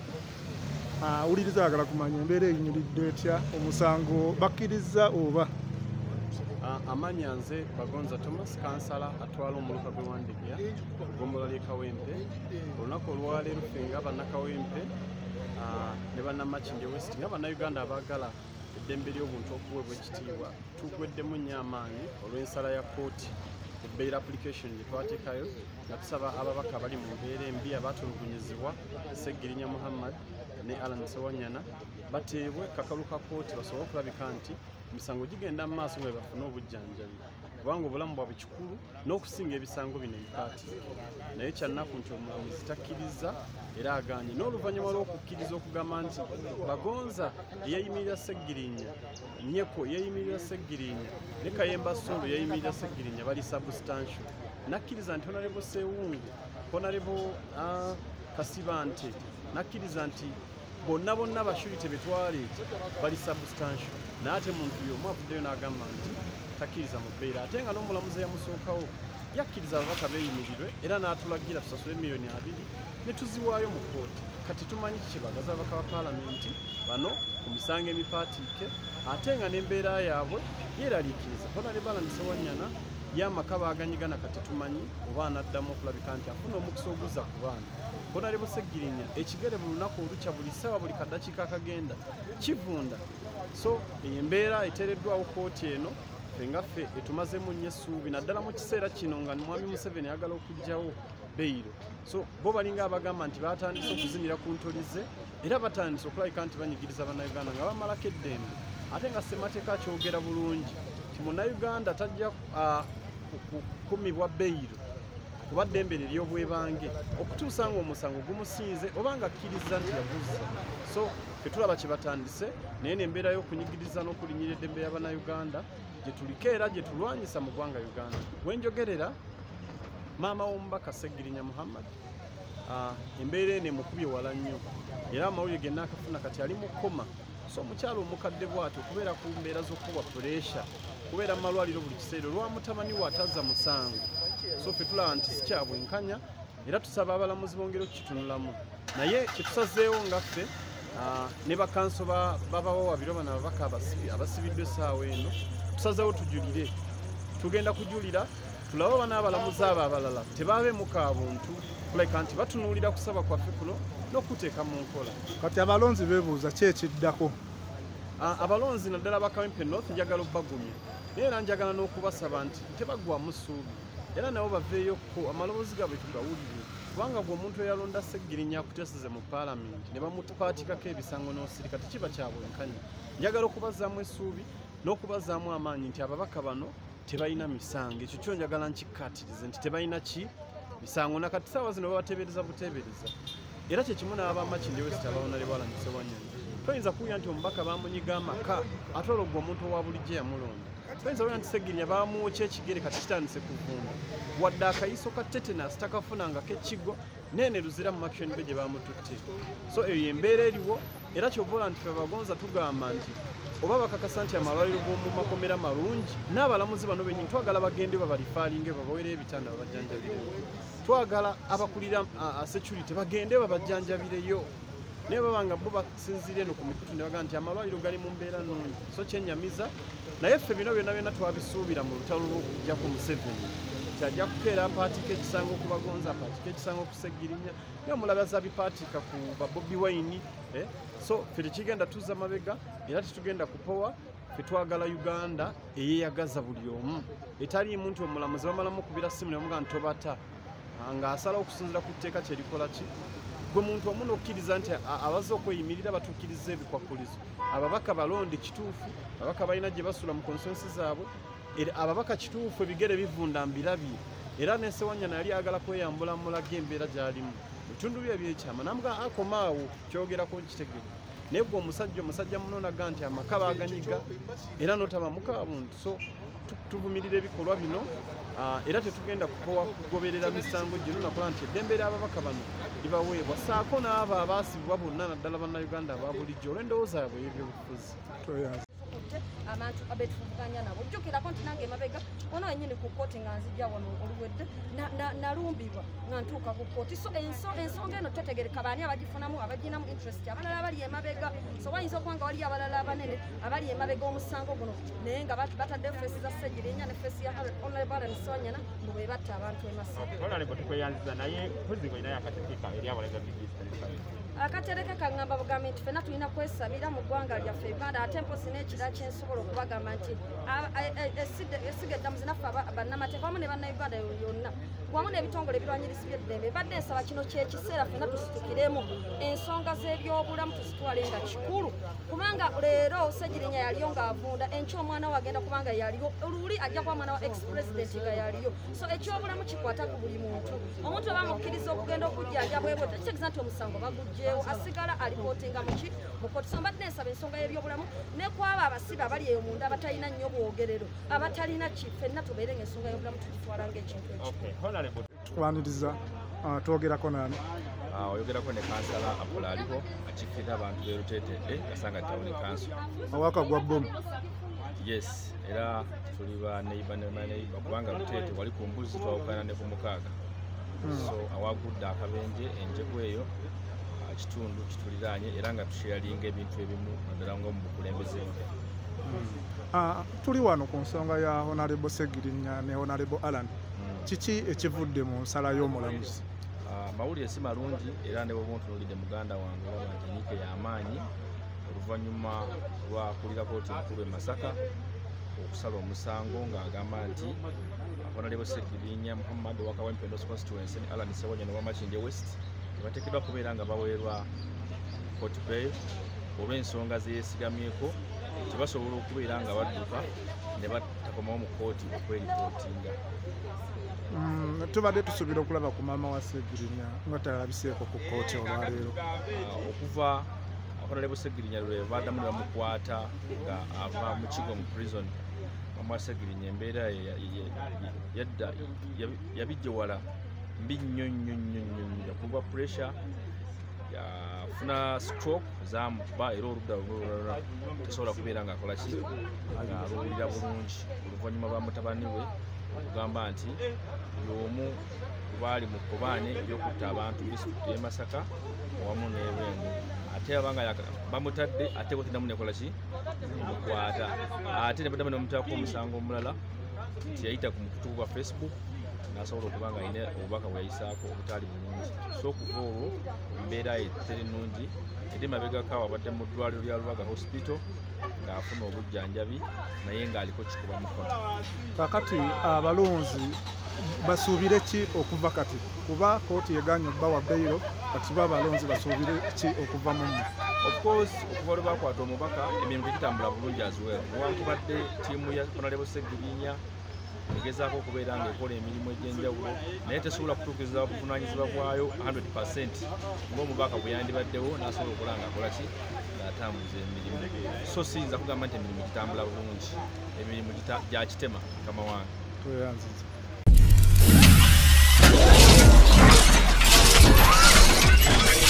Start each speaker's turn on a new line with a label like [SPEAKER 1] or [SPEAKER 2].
[SPEAKER 1] wuliriza ayagala kumanya embeera eyinyuridde etya? Omusango bakkiriza oba
[SPEAKER 2] amanya nze bagonza thomas kansala atwala omuluka gwe wandegeya ggombolola ly'e kawempe. Olunaku olwaleero ffe nga bannakawempe ne bannamakinje west nga bannayuganda abaagala eddembe ly'obuntu okuweebwa ekitiibwa. Tugweddemu nnyo amaanyi olw'ensala ya kooti ebail application gye twateekayo nga tusaba ababaka abali mu mbeera embi abatulugunyizibwa segirinya muhammad ne alan sewanyana bateebwe kakalu ka kooti basobole okulabika nti emisango gigenda mu maaso nga bafune obujjanjabi. Kubanga obulamu bwabwe kikulu n'okusinga ebisango bino ebipaatiike naye kyannaku nti omulamuzi takkiriza era agaanye. N'oluvannyuma lw'okukkiriza okugamba nti bagonza eyayimirira seggirinya nyeko eyayimirira seggirinya ne kayemba solo eyayimirira seggirinya bali substantial. Nakkiriza nti honarebo sewungu honarebo ah, kasibante nakkiriza nti bonna bonna bashurite betwaleeta bali substantial naye ate muntu yomu avuddeyo n'agamba nti takkiriza mu bbeera ate nga n'omulamuzi eyamusookawo yakkiriza ababaka beeyimirirwe era n'atulagira tusasule miliyoni abiri ne tuziwaayo mu kooti kati tumanyi kikibagaza ababaka ba paalamenti? Bano ku misango emipaatiike. Ate nga n'embeera yaabwe yeeraliikiriza. Honare balanise wanyana y'amaka baaganyigana kati tumanyi oba anaddamu okulabika nti afuna omukisa oguzza ku baana honare buseggirinya ekigere buli lunaku olukya buli ssaawa buli kaddakiika akagenda kivunda. So embeera eteereddwawo kooti eno ffe nga ffe etumazemu nnyo essuubi naddala mu kiseera kino nga mwami museveni ayagala okuggyawo beyiro so bo balinga abagamba nti batandise okuzinira ku ntolize era batandise okulabika nti banyigiriza bannayuganda nga bamalako eddembe. Ate nga ssemateeka akyogera bulungi ti munnayuganda tajja ah, ku- ku- kukumibwa beyiro kuba ddembe lye ly'obwebange okutuusa ng'omusango gumusinze oba nga akkiriza nti yabuza so fetulaba kye batandise naye nembeera y'okunyigiriza n'okulinyira eddembe ly'abannayuganda gye tuliko era gye tulwanyisa mu ggwanga uganda. Wenjogerera maama w'omubaka segirinya muhammad embeera eno emukubye wala nnyo. Era amawulire genna akafuna kati ali mu koma so omukyalo omukadde bw'atyo okubeera ku mbeera z'okukuba puresha kubeera mu malwaliro buli kiseera olwa mutabani we atazza musango so ffe tulaba nti si kya bwenkanya era tusaba abalamuzi bongere okukitunulamu naye kyetusazeewo nga ffe ah, ne bakanso ba- babawawabiro bano ababaka abasibi- abasibiddwa essaawa eno tusazeewo tujulire. Tugenda kujulira tulabe bana abalamuzi abo abalala tebaabeemu ka buntu kuleka nti batunuulira kusaba kwaffe kuno n'okuteeka mu nkola.
[SPEAKER 1] Kati abalonzi beebuuza ki ekiddako?
[SPEAKER 2] Ah, abalonzi naddala ba kawempe north njagala obbagumya naye era njagala n'okubasaba nti tebagwamu ssuubi era nabo baveeyokko amaloboozi gaabwe tugawulire. Kubanga gwe omuntu eyalonda seggirinya akuteeseze mu paalamenti ne bamupaatikako ebisango n'osirika tekiba kya bwenkanya. Njagala okubazaamu essuubi n'okubazaamu amaanyi nti ababaka bano tebalina misango. Ekyo kyo njagala nkikkaatirize nti tebalina ki? Misango. Nakati saawa zino babateebereza buteebereza era kyekimu n'abamakindi wesita abawona lebalamise wanyonyi toyinza kuwulira nti omubaka bamunyiga amaka ate olwo gwe omuntu owa bulijjo yamulonda toyinza kuwulira nti segirinya bamwokya ekigere kati kitandise kuvumba wadde akayiso ka tetenas takafunangako ekigo nene luzira mu maction be gye bamututte so eyo embeera eriwo era kyovola nti fe abagonza tugamba nti oba bakakasa nti amalwaliro g'omu makomera malungi n'abalamuzi bano benyini twagala bagende babalifaalinge babawereyo ebitanda babajjanjabireyo. Twagala abakulira security bagende babajjanjabireyo. Naye babanga bo basinzira eno ku mikutu ne bagamba nti amalwaliro gali mu mbeera nnungi. So kyenyamiza naye ffe bino byonna byonna twabisuubira mu lutalo lw'okujja ku museveni. Nti ajja kukeera apaatika ekisango ku bagonza apaatika ekisango ku seggirinya naye omulabaza bipaatika ku babobi wine eh? so ffe tekigenda tuzza mabega era tetugenda kupowa ffe twagala uganda eyeyagaza buli omu. Etaliimu nti omulamuzi bamalamu okubira simu nebamugaa nti tobata. Ah, ng'asalawo okusinziira ku tteeka kyerikola ki gwe muntu omu n'okkiriza nti a- abaze okweyimirira batuukiriza ebikwakulizo ababaka balonde kituufu ababaka balina gye basula mu konsonsi zaabwe ababaka kituufu ebigere bivunda mbirabye. Era nesewanyana yali ayagala kweyambula mulaga embeera gy'alimu. Ebitundu bye ebyekyama namuga akomaawo kyogerako kitegere. Naye gwe omusajja omusajja munonaga nti amaka baganyiga era notabamuka buntu. So tu- tuvumirira ebikolwa bino era tetugenda kukowa kugoberera misango gino nakola nti eddembe ly'ababaka bano libaweebwa. Saako n'abo abaasibwa bonna naddala bannayuganda aba bulijjo olw'endowooza yabwe y'ebyobufuzi
[SPEAKER 1] tweyanze
[SPEAKER 3] abantu abetuvuganya nabo. Jjukirako nti nange emabega ono wenyini ku kooti nga nzija wano oluwedde na- na- nalumbibwa nga ntuuka ku kooti so enso- ensonga eno tetegereka baani abagifunamu abaginamu interest? Abalala abali emabega. So wayinza okuba nga waliyo abalala abanene abali emabega omusango guno naye nga bat- bataddeyo feesi za segirinya ne feesi ya honorable nsonyana mbu be batta abantu emasaka
[SPEAKER 4] honorable tukweyanziza naye mpozzi ng'olinayo akatekiika eri abalega bizinesi
[SPEAKER 3] akatereke kaŋŋamba bugambye nti fenna tulina kwesabira mu ggwanga lyaffe uganda ate mposi n'ekira kyensobola okubagamba nti esiga eddamu zinaffe bannamateeka wamu ne bannayuganda yonna. Wamu n'ebitongole ebirwanyirisi by'eddembe badde ensaba kino kyekiseera fenna tusitukiremu ensonga z'ebyobulamu tuzitwale nga kikulu. Kubanga leero segirinya yaliyo ng'avunda enkya omwana we agenda kubanga yaliyo luli ajja kuba mwana wa ex president nga yaliyo. So ekyobulamu kikwata ku buli muntu. Omuntu oba mukkiriza okugenda okujjanjabwebwe tekitegeeza nti omusango bagugjeewo asigala alipootinga muki mukoti so mbadde ensaba ensonga y'ebyobulamu ne kwabo abasibe abali eyo munda abatalina nnyo bwogerero abatalina ki fenna tubeere ngaensonga y'obulamu tugitwala ng'ekintu ekikulu
[SPEAKER 4] honorable
[SPEAKER 1] tukwaniriza ah, twogerako nani?
[SPEAKER 5] Ah, oyogerako ne kansala apola aliho akiikirira abantu berutetedde yasanga tawuni kanso
[SPEAKER 1] awaka gwa bomu
[SPEAKER 5] yes era tuli baneiba nebaneiba kubanga lutete wali ku mbuzi twawukana ne ku mukaaga. So awagudde akabenje enjeku eyo kitundu kituliraanye era nga tusharinga ebintu ebimu naddala nga mu bukulembeze
[SPEAKER 1] Ah, tuli wano ku nsonga ya honorable segirinya ne honorable alan. Kiki ekivudde mu nsala y'omulamuzi
[SPEAKER 5] Ah, mawulire si malungi era ne bwoba ontunuulidde muganda wange olaba nti enyiike y'amaanyi oluvannyuma lwa kulira kooti enkulu e masaka okusala omusango ng'agamba nti honorable sekirinya muhammad owakawempe ndos constituency ne alan sewanya nowamakinde west tebateekeddwa kubeera nga baweerwa court bail olw'ensonga zeyesigamyeko kyebasobola okubeera nga badduka ne batakomawo mu kooti okweripootinga
[SPEAKER 1] Mm, tubadde tusuubira okulaba ku maama wa segirinya nga talabiseeko ku kooti olwaleero.
[SPEAKER 5] Ah, okuva honorable segirinya lwe baddamu ne bamukwata nga ava mu kigo mu prison mama segirinya embeera yadda yabi- yabijjewala mbi nnyo nnyo nnyo nnyo nnyo yakuba pressure yafuna stroke zamuba era oludda lulala tasobola kubeera ngaakola ki ngaaluwulira bulungi oluvannyuma lwa mutabani we okugamba nti y'omu baali mu kobaane ebyokutta abantu disitulikiti y'e masaka awamu n'ebwengo ate abanga bamutadde ate botendamu nekola ki mukwata ate ne baddamu nemutaako omusango omulala nti yayita ku mukutu gwa facebook nasobola okuba nga alina obubaka bwe yayisaako obutaali bulungi so okuva olwo embeera ye teri nnungi. Eri mabegako abadde mu ddwaliro lya lubaga hospital ng'afuna obujjanjabi naye ng'aliko kikuba mukono.
[SPEAKER 1] Kakati abalonzi basuubire ki okuva kati? Kuba kooti yeganye okubawa beyiro kati ba abalonzi basuubire ki okuva mu mmwe?
[SPEAKER 5] Of course okuva lwe bakwata omubaka emirimu tegitambula bulungi as well. Newankubadde ttiimu ya honorable segirinya egezaako okubeera ng'ekola emirimu egy'enjawulo naye tesobola kutuukiriza buvunaanyizibwa bwayo 100 ng'omubaka bwe yandibaddewo n'asobola okukola ng'akola ki? Ng'atambuza emirimu. So siyinza kugamba nti emirimu gitambula bulungi. Emirimu gita- gya kitema mukama wange.
[SPEAKER 1] Tweyanziza